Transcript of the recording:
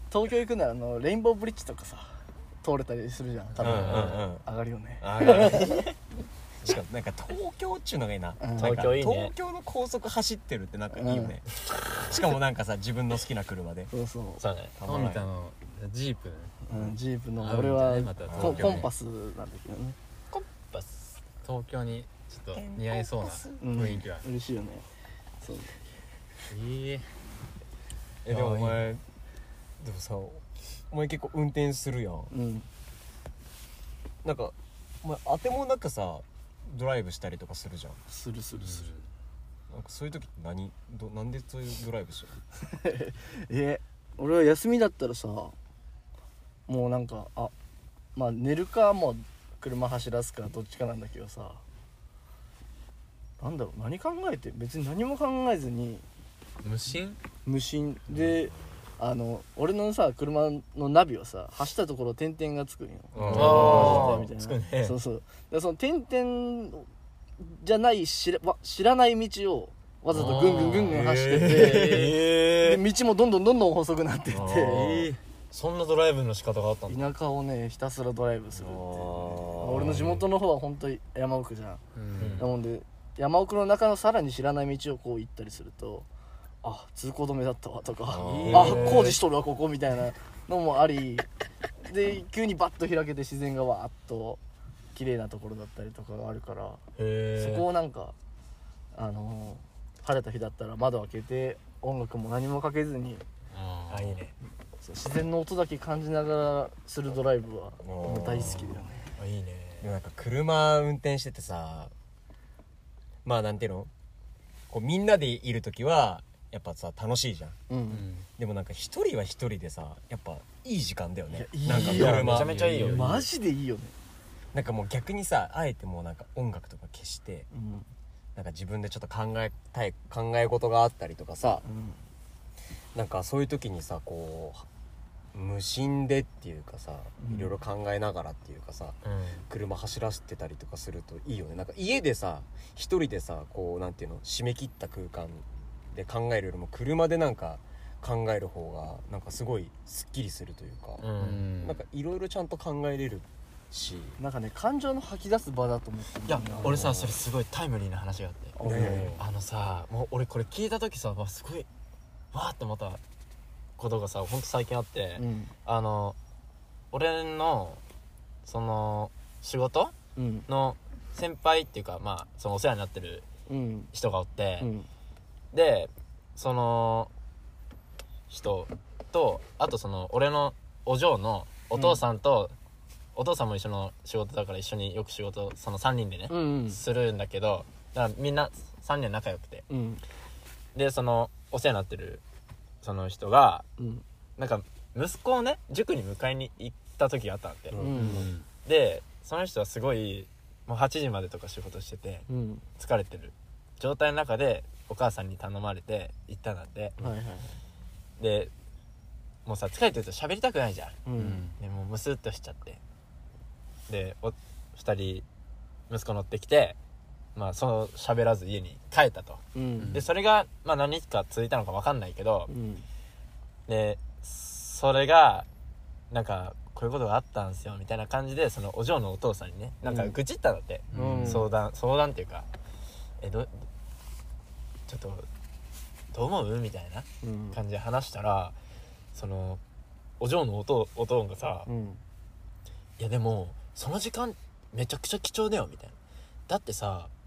京行くならあのレインボーブリッジとかさ通れたりするじゃん多うんう分、んうん上がるよねあーしかもなんか東京っちゅうのがいいな,、うんなんか東京いいね東京の高速走ってるってなんかいいよね、 しかもなんかさ自分の好きな車でそうそう、そうねたまら富ない田のジープねうん、ジープの合うん俺だねはまたコ東京コねンパスなんだけどねバス東京にちょっと似合いそうなうん雰囲気は嬉しいよねそういいえでもお前でもさお前結構運転するやんうんなんかお前当てもなくさドライブしたりとかするじゃんするするするなんかそういう時って何どなんでそういうドライブしてるえ俺は休みだったらさもうなんかあまあ寝るかもう車走らすかどっちかなんだけどさなんだろう何考えて別に何も考えずに無心無心であの俺のさ車のナビはさ走ったところ点々がつくんよあーみたいなつくねそうそうでその点々じゃない知らわ知らない道をわざとぐんぐんぐんぐん走ってて、で道もどんどんどんどん細くなってってあえーそんなドライブの仕方があったんだ田舎をねひたすらドライブするっていうね俺の地元の方は本当に山奥じゃんうんなもんで山奥の中のさらに知らない道をこう行ったりするとあ通行止めだったわとかあー工事しとるわここみたいなのもありで急にバッと開けて自然がわーっと綺麗なところだったりとかがあるからへそえこをなんかあのー晴れた日だったら窓開けて音楽も何もかけずにああいいねそう自然の音だけ感じながらするドライブはもう大好きだよねあいいねでもなんか車運転しててさまあなんていうのこうみんなでいる時はやっぱさ楽しいじゃんうん、でもなんか一人は一人でさやっぱいい時間だよねいやなんかいいよ車めちゃめちゃいいよマジでいいよね、なんかもう逆にさあえてもうなんか音楽とか消してうんなんか自分でちょっと考えたい考え事があったりとかさうんなんかそういう時にさこう無心でっていうかさうんいろいろ考えながらっていうかさうん車走らせてたりとかするといいよねなんか家でさ一人でさこうなんていうの締め切った空間で考えるよりも車でなんか考える方がなんかすごいすっきりするというか、うんうんなんかいろいろちゃんと考えれるしなんかね感情の吐き出す場だと思っていや俺さそれすごいタイムリーな話があってねえあのさもう俺これ聞いた時さわすごいわーってまたことがさほんと最近あって、うんあの俺のその仕事うんの先輩っていうかまあそのお世話になってるうん人がおって、うんでその人とあとその俺のお嬢のお父さんと、お父さんも一緒の仕事だから一緒によく仕事その3人でね、うんするんだけどだからみんな3人仲良くてうんでそのお世話になってるその人がうんなんか息子をね塾に迎えに行った時があったんで、ううんんでその人はすごいもう8時までとか仕事しててうん疲れてる状態の中でお母さんに頼まれて行ったんだってはいはいでもうさ疲れてると喋りたくないじゃんううんんでもうムスッとしちゃってでお2人息子乗ってきてまあその喋らず家に帰ったとうんでそれが、まあ、何日か続いたのか分かんないけどうんでそれがなんかこういうことがあったんですよみたいな感じでそのお嬢のお父さんにねなんか愚痴ったんだって、うん相談相談っていうか「えどちょっとどう思う?」みたいなうん感じで話したらそのお嬢のおとおとんがさう「んいやでもその時間めちゃくちゃ貴重だよ」みたいな。だってさ